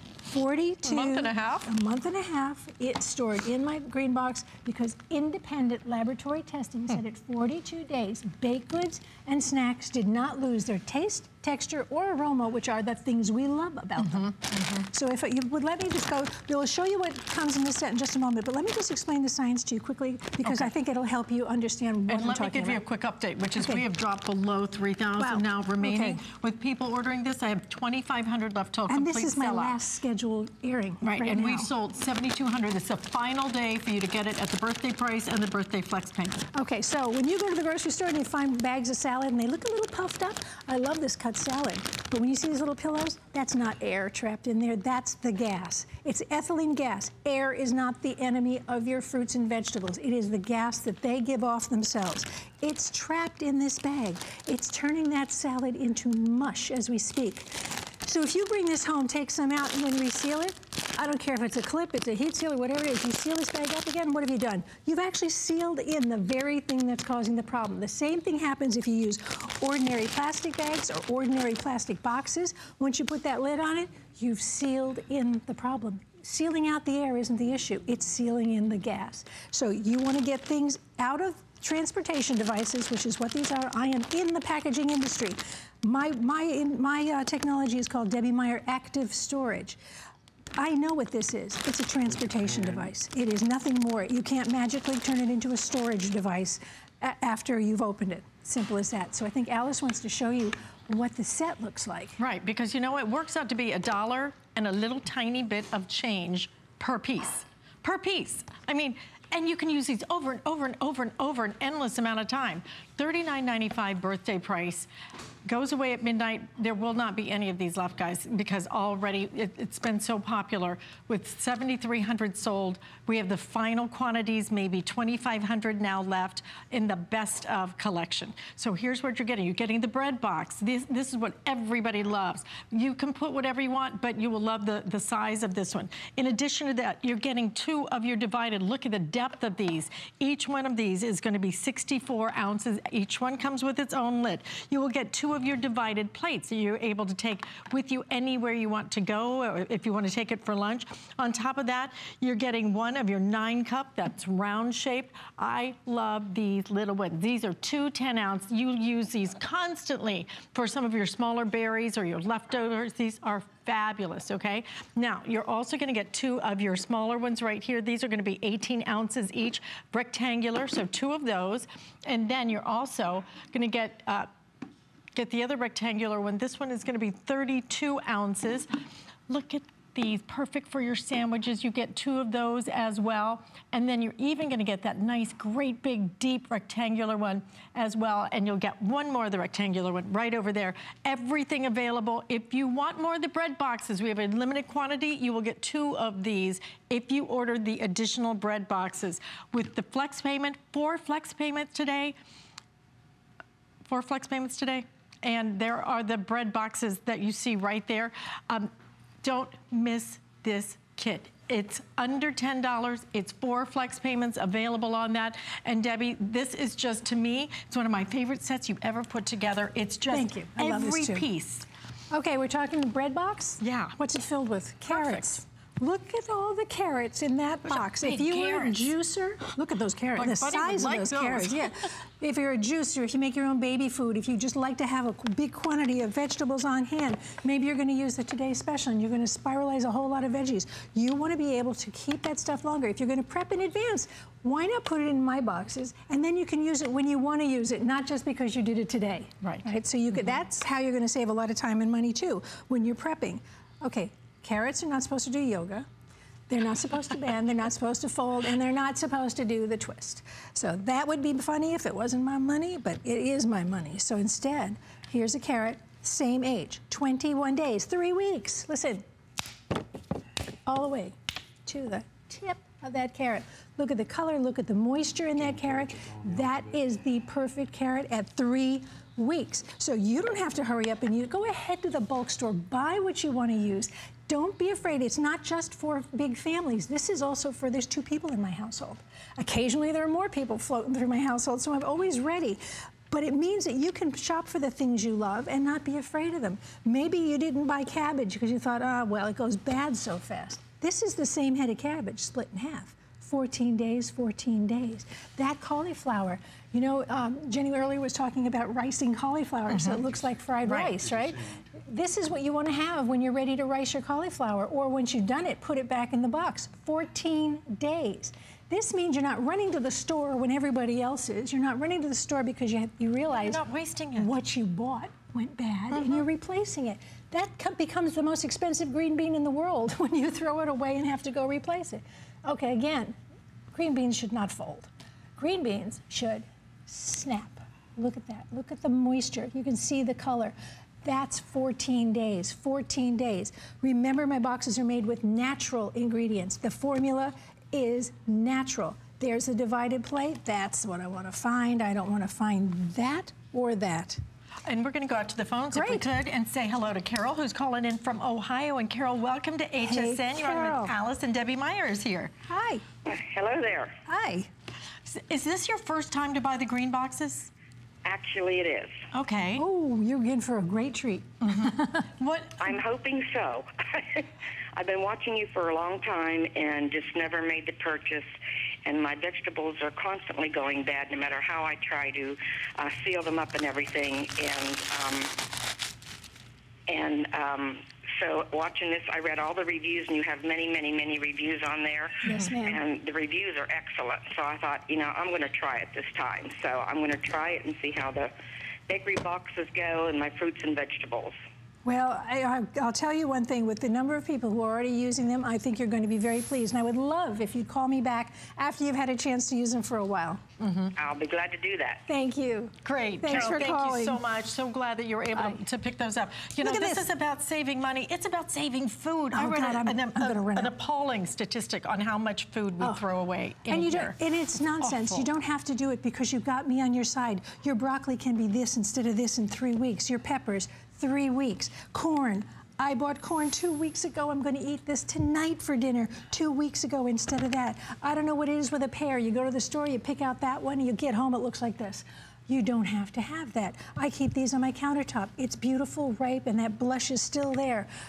42. A month and a half? A month and a half. It's stored in my green box because independent laboratory testing said hmm. at 42 days, baked goods and snacks did not lose their taste, texture, or aroma, which are the things we love about them. Mm-hmm, So if you would let me just go, we'll show you what comes in this set in just a moment, but let me just explain the science to you quickly because Okay. I think it'll help you understand what And I'm let me talking give you a quick update, which is Okay. we have dropped below 3,000 Wow. now remaining. Okay. With people ordering this, I have 2,500 left till And complete this is my sellout. last scheduled airing. Right, and now. we've sold 7,200. It's the final day for you to get it at the birthday price and the birthday flex payment. Okay, so when you go to the grocery store and you find bags of salad and they look a little puffed up, I love this cut salad. But when you see these little pillows, that's not air trapped in there, that's the gas. It's ethylene gas. Air is not the enemy of your fruits and vegetables. It is the gas that they give off themselves. It's trapped in this bag. It's turning that salad into mush as we speak. So if you bring this home, take some out and then reseal it, I don't care if it's a clip, it's a heat seal, or whatever it is, you seal this bag up again, what have you done? You've actually sealed in the very thing that's causing the problem. The same thing happens if you use ordinary plastic bags or ordinary plastic boxes. Once you put that lid on it, you've sealed in the problem. Sealing out the air isn't the issue, it's sealing in the gas. So you want to get things out of transportation devices, which is what these are. I am in the packaging industry. My, my, in, my uh, technology is called Debbie Meyer Active Storage. I know what this is. It's a transportation device. It is nothing more. You can't magically turn it into a storage device a- after you've opened it. Simple as that. So I think Alyce wants to show you what the set looks like. Right, because you know, it works out to be a dollar and a little tiny bit of change per piece. Per piece. I mean, and you can use these over and over and over and over an endless amount of time. $39.95 birthday price. Goes away at midnight. There will not be any of these left, guys, because already it, has been so popular. With 7,300 sold, we have the final quantities, maybe 2,500 now left in the best of collection. So here's what you're getting. You're getting the bread box. This, this is what everybody loves. You can put whatever you want, but you will love the, the size of this one. In addition to that, you're getting two of your divided. Look at the depth of these. Each one of these is going to be 64 ounces. Each one comes with its own lid. You will get two of your divided plates that you're able to take with you anywhere you want to go, or if you want to take it for lunch. On top of that, you're getting one of your nine cup that's round shaped. I love these little ones. These are two 10 ounce. You use these constantly for some of your smaller berries or your leftovers. These are fabulous, okay? Now, you're also gonna get two of your smaller ones right here. These are gonna be 18 ounces each, rectangular, so two of those. And then you're also gonna get uh, get the other rectangular one. This one is gonna be 32 ounces. Look at these, perfect for your sandwiches. You get two of those as well. And then you're even gonna get that nice, great big, deep rectangular one as well. And you'll get one more of the rectangular one right over there. Everything available. If you want more of the bread boxes, we have a limited quantity. You will get two of these if you order the additional bread boxes. With the flex payment, four flex payments today, four flex payments today and there are the bread boxes that you see right there. Um, don't miss this kit. It's under $10. It's four flex payments available on that. And Debbie, this is just, to me, it's one of my favorite sets you've ever put together. It's just Thank you. I every piece. Okay, we're talking the bread box? Yeah. What's it filled with? Carrots. Perfect. Look at all the carrots in that box. If you carrots. were a juicer, look at those carrots. The size like of those, those. carrots, yeah. if you're a juicer, if you make your own baby food, if you just like to have a big quantity of vegetables on hand, maybe you're gonna use the Today Special and you're gonna spiralize a whole lot of veggies. You wanna be able to keep that stuff longer. If you're gonna prep in advance, why not put it in my boxes and then you can use it when you want to use it, not just because you did it today. Right. Right. So you could, Mm-hmm. that's how you're going to save a lot of time and money too when you're prepping. Okay, carrots are not supposed to do yoga. They're not supposed to bend, they're not supposed to fold, and they're not supposed to do the twist. So that would be funny if it wasn't my money, but it is my money. So instead, here's a carrot, same age, 21 days, three weeks. Listen, all the way to the tip of that carrot. Look at the color, look at the moisture in that carrot. That is the perfect carrot at three weeks. So you don't have to hurry up and you go ahead to the bulk store, buy what you want to use. Don't be afraid. It's not just for big families. This is also for there's two people in my household. Occasionally there are more people floating through my household, so I'm always ready. But it means that you can shop for the things you love and not be afraid of them. Maybe you didn't buy cabbage because you thought, ah, oh, well, it goes bad so fast. This is the same head of cabbage split in half. 14 days, 14 days. That cauliflower, you know, um, Jeni earlier was talking about ricing cauliflower, so it looks like fried Right. rice, right? This is what you want to have when you're ready to rice your cauliflower, or once you've done it, put it back in the box. 14 days. This means you're not running to the store when everybody else is. You're not running to the store because you, have, you realize not wasting it. what you bought went bad and you're replacing it. That becomes the most expensive green bean in the world when you throw it away and have to go replace it. Okay, again, green beans should not fold. Green beans should snap. Look at that. Look at the moisture. You can see the color. That's 14 days. 14 days. Remember, my boxes are made with natural ingredients. The formula is natural. There's a divided plate. That's what I want to find. I don't want to find that or that. And we're going to go out to the phones if we could and say hello to Carol, who's calling in from Ohio. And Carol, welcome to HSN. You're on Carol. with Alyce and Debbie Meyers here. Hi. Hello there. Hi. Is- Is this your first time to buy the green boxes? Actually, it is. Okay. Oh, you're in for a great treat. Mm-hmm. What? I'm hoping so. I've been watching you for a long time and just never made the purchase. And my vegetables are constantly going bad, no matter how I try to uh, seal them up and everything. And um, and um, so watching this, I read all the reviews, and you have many, many, many reviews on there. Yes, ma'am. And the reviews are excellent. So I thought, you know, I'm going to try it this time. So I'm going to try it and see how the bakery boxes go and my fruits and vegetables. Well, I, will tell you one thing. With the number of people who are already using them, I think you're going to be very pleased. And I would love if you'd call me back after you've had a chance to use them for a while. Mm -hmm. I'll be glad to do that. Thank you. Great. Thanks Carol, for thank calling. you so much. So glad that you were able to, to pick those up. You Look know, this, this, is about saving money. It's about saving food. Oh, I read God, a, I'm, an, I'm a, an, appalling statistic on how much food we oh. throw away in and you year. Don't, and it's nonsense. Awful. You don't have to do it because you've got me on your side. Your broccoli can be this instead of this in three weeks. Your peppers, three weeks. Corn, I bought corn two weeks ago. I'm going to eat this tonight for dinner. Two weeks ago instead of that. I don't know what it is with a pear. You go to the store, you pick out that one, you get home, it looks like this. You don't have to have that. I keep these on my countertop. It's beautiful, ripe, and that blush is still there.